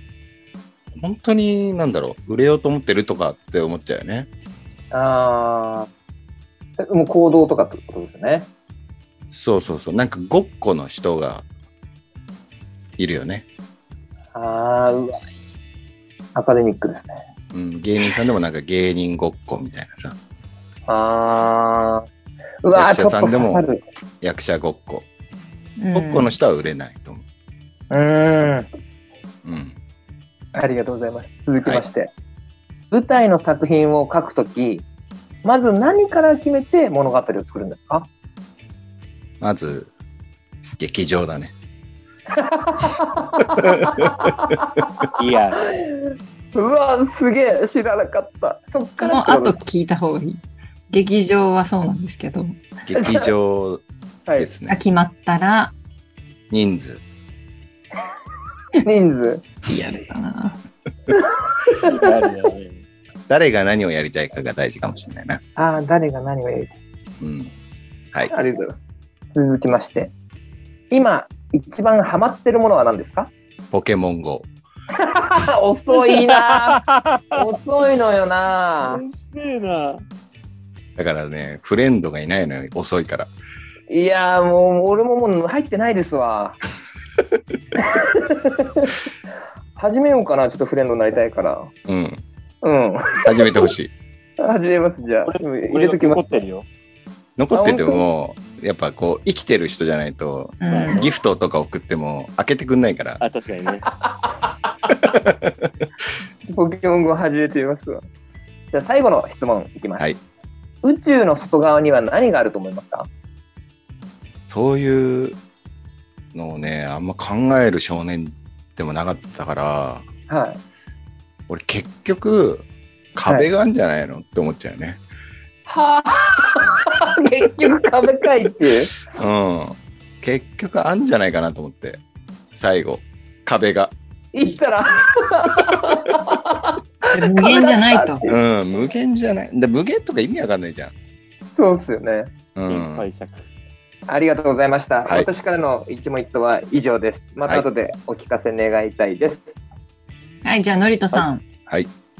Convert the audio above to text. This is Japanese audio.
本当になんだろう売れようと思ってるとかって思っちゃうよねああ。もう行動とかってことですよね。そうそうそうなんかごっこの人がいるよねああ、うわ。アカデミックですね。うん、芸人さんでもなんか芸人ごっこみたいなさ、ああ。うわー、ち役者ょっさとんで刺もさる。役者ごっこ。うんごっこの人は売れないと思うーん。う。うん。ありがとうございます。続きまして、舞台の作品を書くとき、まず何から決めて物語を作るんですかまず、劇場だね。いや、うわ、すげえ、知らなかった。そっこからの後聞いた方がいい。劇場はそうなんですけど、劇場はいで、すがね。決まったら、人数。人数。やれあいやいやい や誰が何をやりたいかが大事かもしれないな。ああ、誰が何を言ううん。はい。ありがとうございます。続きまして、今、一番ハマってるものは何ですかポケモン GO。 遅いなー 遅いのよなうっせえな。だからね、フレンドがいないのよ。遅いから。ーいやーもう俺ももう入ってないですわ始めようかなちょっとフレンドになりたいからうん。うん。始めてほしい。始めます、じゃあ。入れときま俺が怒すっ。てるよ。残ってても、やっぱこう、生きてる人じゃないと、ーうんギフトとか送っても開けてくんないから。あ、確かにね。ポケモン GO 始めてみますわ。じゃあ、最後の質問いきます。はい宇宙の外側には何があると思いますかそういうのをねあんま考える少年でもなかったからはい。俺結局壁があるんじゃないの、って思っちゃうよね。はあ、 結局壁かいっていう。うん、結局あんじゃないかなと思って最後壁が、言ったら、無限じゃないと。うん、無限じゃないで無限とか意味わかんないじゃん。 そうっすよね。う原ん、解釈。ありがとうございました。はい私からの一問一答は以上です。また後でお聞かせ願いたいです。はい、じゃあ、のりとさん。